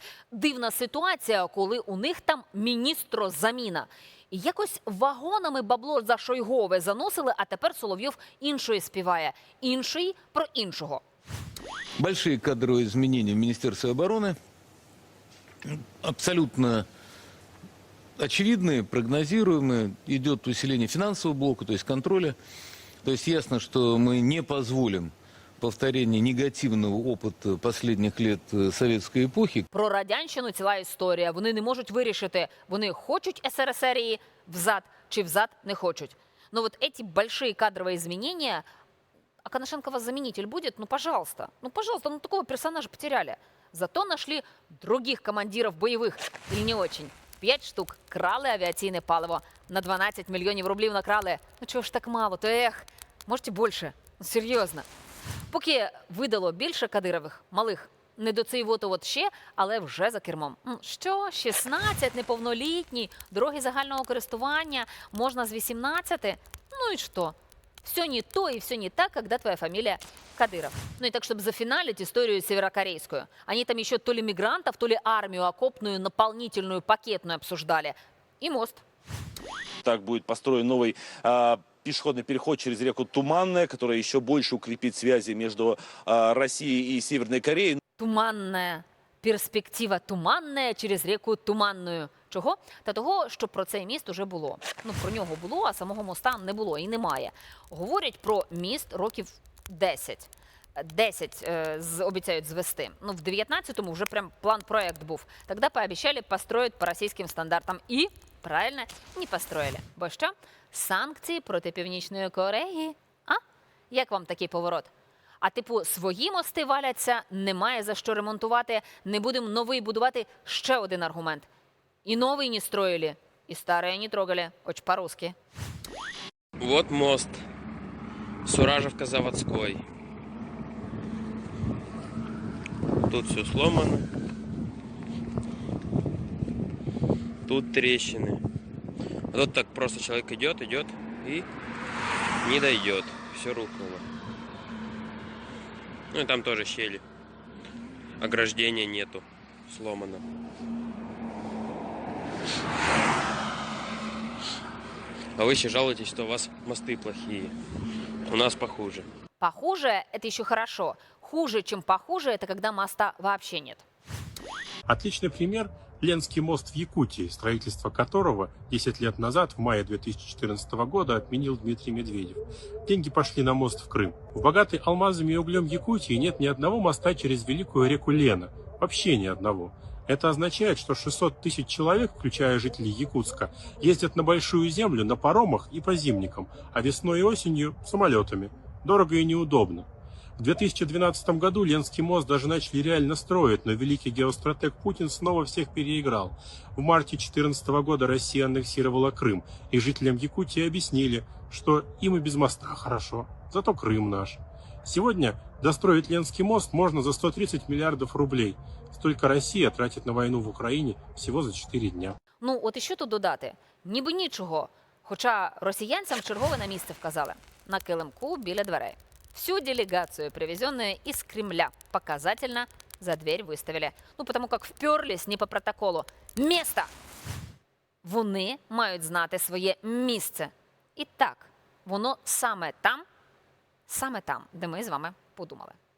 Дивна ситуація, коли у них там міністрозаміна. І якось вагонами бабло за Шойгове заносили, а тепер Соловйов іншої співає, інший про іншого. Большие кадрові змінення в міністерстві оборони Абсолютно очевидные, прогнозируемые. Идет усиление финансового блока, то есть контроля. То есть ясно, что мы не позволим повторение негативного опыта последних лет э, советской эпохи. Про радянщину ціла історія. Вони не можуть вирішити, вони хочуть СРСРії взад чи взад не хочуть. Ну, Но вот эти большие кадровые изменения, а Коношенко вас заменитель будет? Ну, пожалуйста. Ну, пожалуйста, ну такого персонажа потеряли. Зато нашли других командиров боевых, или не очень. П'ять штук крали авіаційне паливо. На 12 мільйонів рублів накрали. Ну чого ж так мало? То ех, можете більше? Ну, серйозно. Поки видало більше кадирових малих. Не до цей вот от ще, але вже за кермом. Що 16 неповнолітні дороги загального користування можна з 18? Ну і що? Все не то і все не так, когда твоя фамілія Кадиров. Ну і так, чтобы зафиналить историю северокорейською. Они там ще то ли мігрантів, то ли армію окопную, наполнительную, пакетную обсуждали. І мост. Так буде построен новий. А пешеходный переход через реку Туманная, которая еще больше укрепит связи между Россией и Северной Кореей. Туманная перспектива туманная через реку Туманною. Чого? Та того, що про цей міст уже було. Ну про нього було, а самого моста не було і немає. Говорять про міст років 10. 10 е, з, обіцяють звести. Ну, в 19-му вже прям план-проект був. Тогда пообещали построить по російським стандартам. І, правильно, не построили. Бо що? Санкції проти Північної Кореї. А? Як вам такий поворот? А типу, свої мости валяться, немає за що ремонтувати, не будемо новий будувати. Ще один аргумент. І новий не строїли, і старий не трогали. Хоч по-русски. Вот мост. Суражевка-Заводской. Тут все сломано. Тут трещины. А тут так просто человек идет, идет и не дойдет. Все рухнуло. Ну и там тоже щели. Ограждения нету. Сломано. А вы еще жалуетесь, что у вас мосты плохие. У нас похуже. Похуже – это еще хорошо. Хуже, чем похуже, это когда моста вообще нет. Отличный пример – Ленский мост в Якутии, строительство которого 10 лет назад, в мае 2014 года, отменил Дмитрий Медведев. Деньги пошли на мост в Крым. В богатой алмазами и углем Якутии нет ни одного моста через великую реку Лена. Вообще ни одного. Это означает, что 600 тысяч человек, включая жителей Якутска, ездят на Большую Землю на паромах и по зимникам, а весной и осенью – самолетами. Дорого и неудобно. В 2012 году Ленский мост даже начали реально строить, но великий геостратег Путин снова всех переиграл. В марте 2014 года Россия аннексировала Крым, и жителям Якутии объяснили, что им и без моста хорошо, зато Крым наш. Сегодня достроить Ленский мост можно за 130 миллиардов рублей. Столько Росія тратить на войну в Україні всего за 4 дня. Ну от еще тут додати? Ніби нічого. Хоча росіянцям чергове на місце вказали на килимку біля дверей. Всю делегацию, привезенную из Кремля, показательно за дверь выставили. Ну, потому как вперлись не по протоколу. Место! Вони мають знати своє місце. І так, воно саме там, саме там, де ми з вами подумали.